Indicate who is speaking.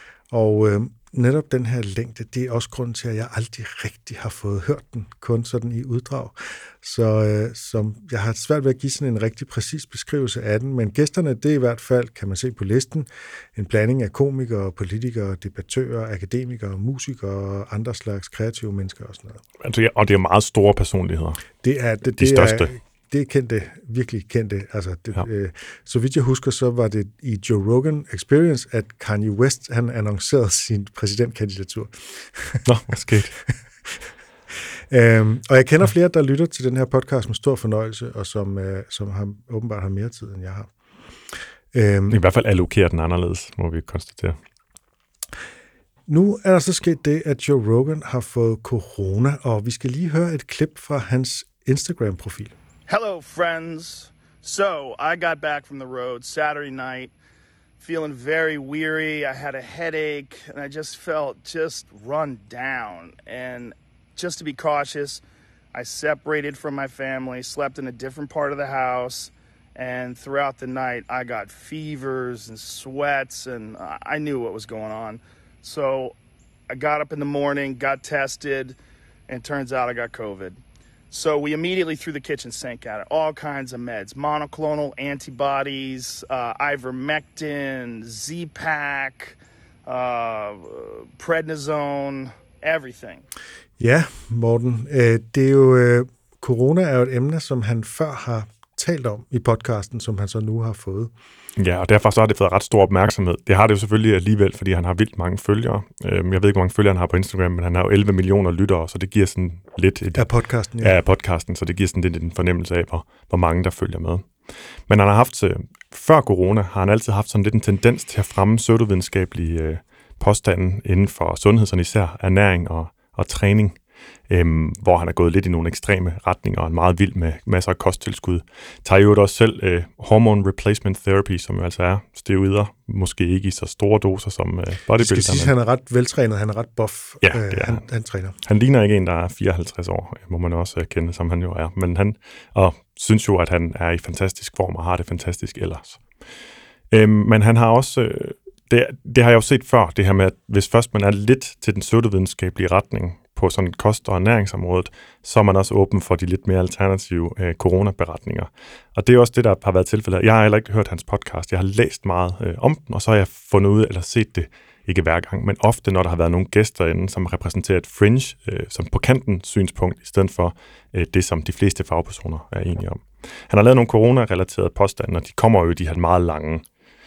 Speaker 1: og øh, netop den her længde, det er også grunden til, at jeg aldrig rigtig har fået hørt den, kun sådan i uddrag. Så øh, som, jeg har svært ved at give sådan en rigtig præcis beskrivelse af den, men gæsterne, det er i hvert fald, kan man se på listen, en blanding af komikere, politikere, debattører, akademikere, musikere og andre slags kreative mennesker og sådan noget.
Speaker 2: Altså, ja, og det er meget store personligheder.
Speaker 1: Det er, det,
Speaker 2: De
Speaker 1: det
Speaker 2: største.
Speaker 1: Er, det er kendte, virkelig kendte. Altså, det,
Speaker 2: Ja.
Speaker 1: øh, så vidt jeg husker, så var det i Joe Rogan Experience, at Kanye West han annoncerede sin præsidentkandidatur.
Speaker 2: Nå, hvad skete?
Speaker 1: Øhm, og jeg kender flere, der lytter til den her podcast med stor fornøjelse, og som, øh, som har, åbenbart har mere tid, end jeg har. Øhm,
Speaker 2: I hvert fald allokerer den anderledes, må vi konstatere.
Speaker 1: nu er der så sket det, at Joe Rogan har fået corona, og vi skal lige høre et klip fra hans Instagram-profil.
Speaker 3: Hello, friends. So, I got back from the road Saturday night, feeling very weary. I had a headache, and I just felt just run down. And just to be cautious, I separated from my family, slept in a different part of the house, and throughout the night, I got fevers and sweats, and I knew what was going on. So, I got up in the morning, got tested, and turns out I got COVID. So we immediately threw the kitchen sink at it. All kinds of meds, monoclonal antibodies, uh, ivermectin, Z-Pack, uh, prednisone, everything.
Speaker 1: Ja, Morten, øh, det er jo, øh, corona er jo et emne, som han før har talt om i podcasten, som han så nu har fået.
Speaker 2: Ja, og derfor så har det fået ret stor opmærksomhed. Det har det jo selvfølgelig alligevel, fordi han har vildt mange følgere. Øhm, Jeg ved ikke, hvor mange følgere han har på Instagram, men han har jo 11 millioner lyttere, så det giver sådan lidt et,
Speaker 1: Af podcasten,
Speaker 2: ja. af podcasten, så det giver sådan lidt en fornemmelse af, hvor, hvor mange der følger med. Men han har haft, øh, før corona, har han altid haft sådan lidt en tendens til at fremme pseudovidenskabelige øh, påstande inden for sundhed, sådan især ernæring og, og træning, øhm, hvor han er gået lidt i nogle ekstreme retninger og er meget vild med masser af kosttilskud. Tager jo også selv øh, hormone replacement therapy, som jo altså er steroider, måske ikke i så store doser som øh,
Speaker 1: Det skal
Speaker 2: bodybuilder.
Speaker 1: siges,
Speaker 2: men-
Speaker 1: han er ret veltrænet, han er ret buff,
Speaker 2: Ja, er
Speaker 1: han,
Speaker 2: han.
Speaker 1: træner.
Speaker 2: Han ligner ikke en, der er 54 år, må man også erkende, som han jo er. Men han og synes jo, at han er i fantastisk form og har det fantastisk ellers. Øhm, men han har også, øh, det, det har jeg jo set før, det her med, at hvis først man er lidt til den pseudovidenskabelige retning på sådan kost- og ernæringsområdet, så er man også åben for de lidt mere alternative øh, coronaberetninger. Og det er også det, der har været tilfældet. Jeg har heller ikke hørt hans podcast. Jeg har læst meget øh, om den, og så har jeg fundet ud eller set det ikke hver gang, men ofte, når der har været nogle gæster inde, som repræsenterer et fringe, øh, som på kanten synspunkt, i stedet for øh, det, som de fleste fagpersoner er enige om. Han har lavet nogle corona-relaterede påstande, og de kommer jo i de her meget lange